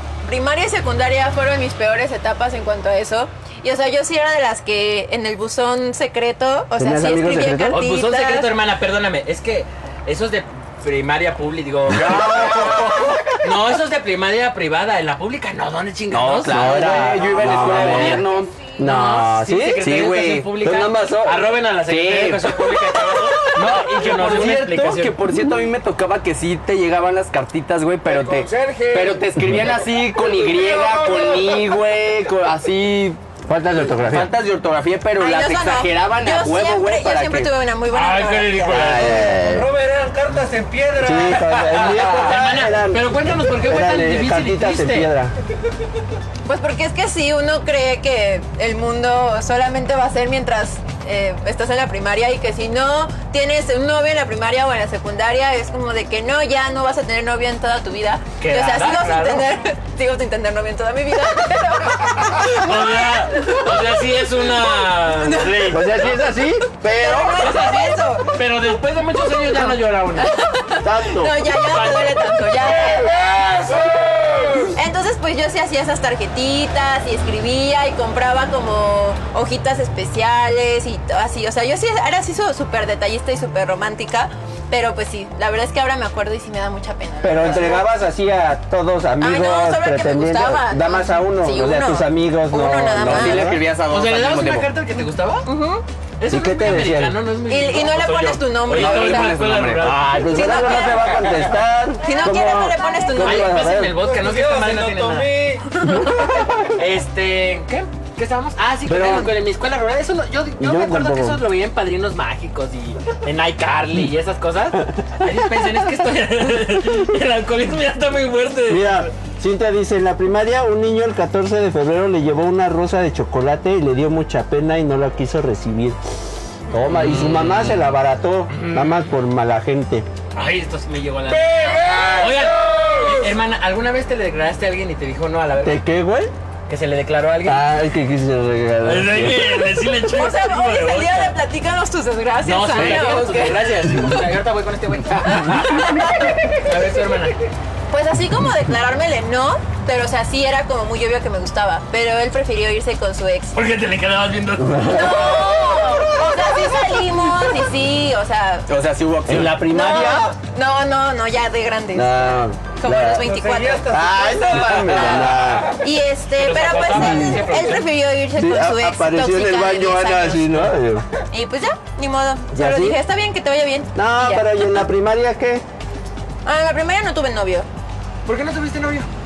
Primaria y secundaria fueron mis peores etapas en cuanto a eso. Y o sea, yo sí era de las que en el buzón secreto, o sea, ¿Tenías sí amigos escribía secretos? Oh, pues cartitas. un secreto, hermana, perdóname. Es que esos de primaria pública, digo. No, esos de primaria privada. En la pública, no, ¿dónde No, chingados? claro. No, yo iba a la no, escuela de no. gobierno. No, ¿sí? Secretaría sí, de güey. Educación Pública. Pues nada más, oh. Arroben a la Secretaría Sí. de Educación Pública. cabrón. No, y que nos dé Por una cierto, explicación. que por cierto a mí me tocaba que sí te llegaban las cartitas, güey, pero te conserje. pero te escribían así con Y, con I, güey, con- así Faltas de ortografía. faltas de ortografía, pero Ay, no, las eso no. exageraban yo a huevo, siempre, güey, Yo para siempre que tuve una muy buena ortografía. Ay, Eh. ay, ay. Robert, eran cartas en piedra. Sí, cuando- en mi época Hermana, eran- pero cuéntanos por qué fue tan eran, eh, difícil y cartitas en triste. piedra. Pues porque es que sí, uno cree que el mundo solamente va a ser mientras eh, estás en la primaria y que si no tienes un novio en la primaria o en la secundaria, es como de que no, ya no vas a tener novio en toda tu vida. Que Y, o sea, nada, sigo, claro. sin tener, sigo sin tener novio en toda mi vida. O sea, o sea, sí es una ley. O sea, sí es así, pero Pero no es pues eso. Pero después de muchos años ya no llora una. tanto. No, ya, ya no me duele tanto, ya. Entonces, pues yo sí hacía esas tarjetitas y escribía y compraba como hojitas especiales y to- así. O sea, yo sí era así su- súper detallista y súper romántica. Pero pues sí, la verdad es que ahora me acuerdo y sí me da mucha pena. la Pero verdad. entregabas así a todos, amigos, solo al que me pretendientes. gustaba, Nada ¿no? más a uno, Sí, o sea, uno. tus amigos, no. Uno nada no, más. sí le escribías a O dos sea, le al dabas mismo una tiempo. carta al que te gustaba. Eso ¿Y no qué es te muy decían? americano, no es Y- muy y no le Soy pones yo. tu nombre, Oye, no no le le pones pones tu tu Ah, nombre. Ay, pues Si ahora no no, te va a contestar. Si no quieres, no le pones tu cómo nombre. Ay, ibas a ver? pásenme el vodka, Pues no sé esta madre no tiene nada. Tomé. Este, ¿qué? ¿Qué estábamos? Ah, sí, que Pero- en mi escuela rural, eso lo- yo, yo Yo me acuerdo que tampoco. eso lo veía en Padrinos Mágicos y en iCarly y esas cosas. Ahí pensan, es que estoy... el alcoholismo ya está muy fuerte. Mira, Cintia dice, en la primaria un niño el 14 de febrero le llevó una rosa de chocolate y le dio mucha pena y no la quiso recibir. Toma, y su mamá se la abarató, nada más por mala gente. Ay, esto sí me llegó a la... Oigan, hermana, ¿alguna vez te le declaraste a alguien y te dijo no a la verdad? ¿Te qué, güey? ¿Que se le declaró a alguien? Ay, que quise Pues hay regalar. que decirle chico. O sea, hoy es el día de platícanos tus desgracias, No, sí, Ana, ¿o gracias, qué? gracias. Y Ahorita voy con este güey. A ver, su hermana. Pues así como declarármele no, pero o sea, sí era como muy obvio que me gustaba. Pero él prefirió irse con su ex. ¿Por qué te le quedabas viendo? ¡No! O sea, sí salimos y sí, o sea. O sea, sí hubo opción. ¿En la primaria? No, no, no, ya de grandes. No. Como la- a los 24. Ah. Ay, no mames, no. Y este, pero pues él, él prefirió irse Sí, con a- su ex. apareció en el tóxica de baño 10 Ana años. así, ¿no? Y pues ya, ni modo. ¿Y Solo así? dije, está bien, que te vaya bien. No, Y ya. pero ¿y en la primaria qué? Ah, en la primaria no tuve novio. ¿Por qué no tuviste novio?